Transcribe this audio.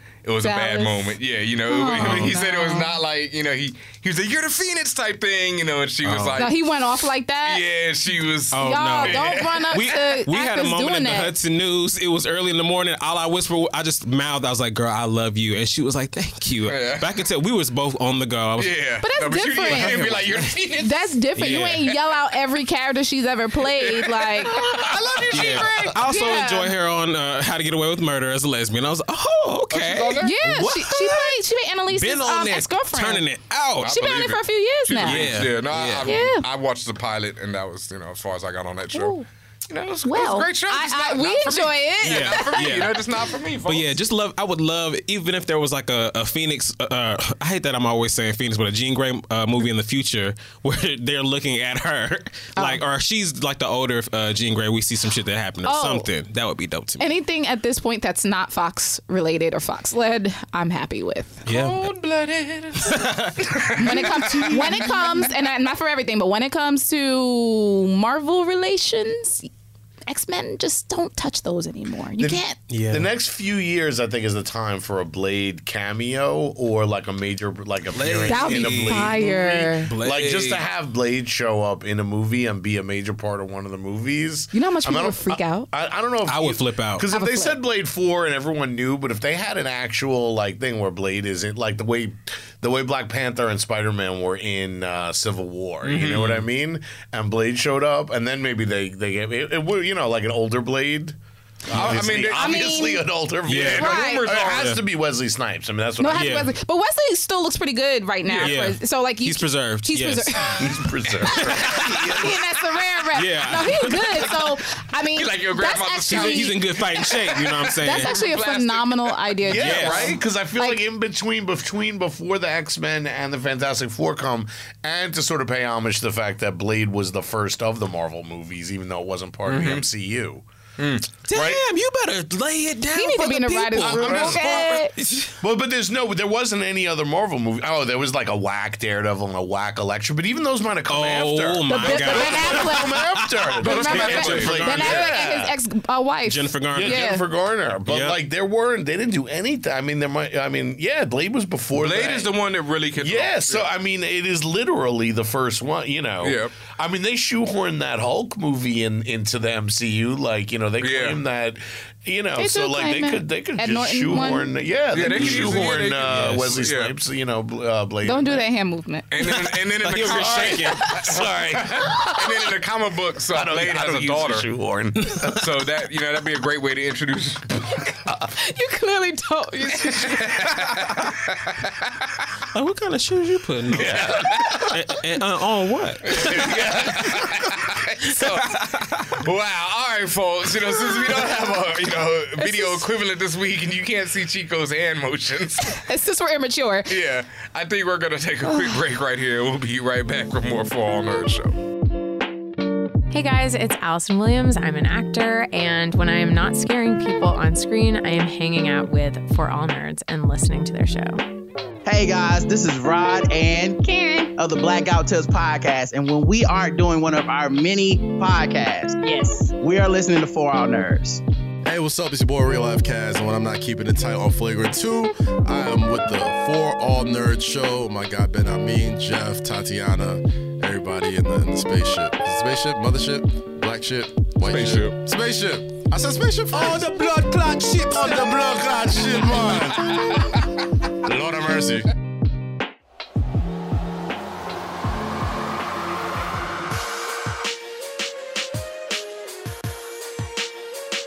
it was a bad Dallas. moment. Yeah, you know, Oh, he said it was no. not like you know he he was like you're the Phoenix type thing, you know, and she was like, No, he went off like that. yeah, she was. Oh. Y'all no. don't run up We, to actors we had a moment doing in the that. Hudson News. It was early in the morning. All I whispered, I just mouthed. I was like, "Girl, I love you," and she was like, "Thank you." Yeah. Back until we was both on the go. I was, Yeah, But that's No, you- different. You, can't be like you're the Phoenix. That's different. You Yeah. ain't yell out every character she's ever played. Like, I love you, Yeah. I also Yeah. enjoy her on uh, How to Get Away with Murder as a lesbian. I was like, oh, okay. on there? Yeah, What? she, she played. She played Annalise's Been on um, there, ex girlfriend. turning it out. She been on Believe it for it. a few years now. believe Yeah, Yeah. no, I, Yeah. I watched the pilot, and that was you know as far as I got on that show. Ooh. You know, it was, it was Well, a great show. I- Just not- I- we not for enjoy me. it. Yeah, not for me. Yeah. You know, just not for me. Folks. But yeah, just love. I would love even if there was like a, a Phoenix. Uh, uh, I hate that I'm always saying Phoenix, but a Jean Grey uh, movie in the future where they're looking at her, like, or she's like the older uh, Jean Grey. We see some shit that happened or Oh. something. That would be dope to me. Anything at this point that's not Fox related or Fox led, I'm happy with. yeah, When it comes, when it comes, and I- not for everything, but when it comes to Marvel relations, X Men just don't touch those anymore. You can't. yeah. The next few years, I think, is the time for a Blade cameo or like a major, like appearance That would in a be Blade. fire. Blade. Like just to have Blade show up in a movie and be a major part of one of the movies. You know how much I mean, people I would don't- freak out. I, I don't know. if I would flip out. because I if would they flip. said Blade Four and everyone knew, but if they had an actual like thing where Blade isn't like the way the way Black Panther and Spider Man were in uh, Civil War, you know what Mm-hmm. I mean? And Blade showed up, and then maybe they they gave it, it would you know like an older Blade. I Obviously, mean, there- I mean- obviously an older Blade. Yeah, It the Right. rumors are- has to be Wesley Snipes. I mean, that's what No, it I has to be Yeah. Wesley. But Wesley still looks pretty good right now. Yeah. for- so like you, He's preserved, He's yes. preserved. preserved. he in that Sarah rep. Yeah. No, he's good. So I mean, He like your that's grandma's he's, actually he's in good fighting shape. You know what I'm saying? that's actually a Plastic. phenomenal idea. Yeah, Yes. right. Because I feel Like- like, in between, between before the X Men and the Fantastic Four come, and to sort of pay homage to the fact that Blade was the first of the Marvel movies, even though it wasn't part of the MCU. Damn, right? you better lay it down. He need for to be in the the writer's people. room. just- Okay. Well, but there's no, there wasn't any other Marvel movie. Oh, there was like a whack Daredevil and a whack Electra, but even those might have come Oh after. my The- the Ben god, Come Affleck. after. Those Remember came Yeah, after Ben Jennifer Blade. Ben Affleck Yeah. and his ex uh, wife. Jennifer Garner. Yeah, Yeah. Jennifer Garner, but Yeah. like there weren't, they didn't do anything. I mean, there might, I mean, yeah, Blade was before. Blade that. is the one that really can. Yeah, so I mean, it is literally the first one. You know, Yep. I mean, they shoehorned that Hulk movie in into the MCU. Like, you know, they Yeah. claim that. You know, They do so like they claim it. could they could Ed just Norton one. shoehorn. Yeah, they they, could could use it, yeah, shoehorn they could- uh, yes, Wesley yeah. Snipes. You know, bl- uh, Blade. Don't do that hand movement. And then, and then in the He over here comic, shaking. Sorry, and then in the comic book, so I don't. Blade I has don't a use daughter. the shoehorn. So that you know that'd be a great way to introduce. You clearly don't. Like, what kind of shoes you putting on? and, and, uh, on what? right. So, wow. All right, folks. You know, since we don't have a you know video equivalent this week, and you can't see Chico's hand motions, Since we're immature, yeah, I think we're gonna take a quick break right here. We'll be right back for more for All Nerd Show. Hey guys, it's Allison Williams. I'm an actor, and when I am not scaring people on screen, I am hanging out with For All Nerds and listening to their show. Hey guys, this is Rod and Karen. of the Blackout Tales podcast. And when we aren't doing one of our many podcasts, Yes. we are listening to For All Nerds. Hey, what's up? It's your boy Real Life Kaz, and when I'm not keeping it tight on Flagrant 2, I am with the For All Nerd Show. My God, Ben Amin, Jeff, Tatiana, everybody in the, in the spaceship. Is it spaceship, mothership, black ship, white ship. Spaceship. I said spaceship. Oh, the blood clot ship. On the blood clot ship, man. Lord have mercy.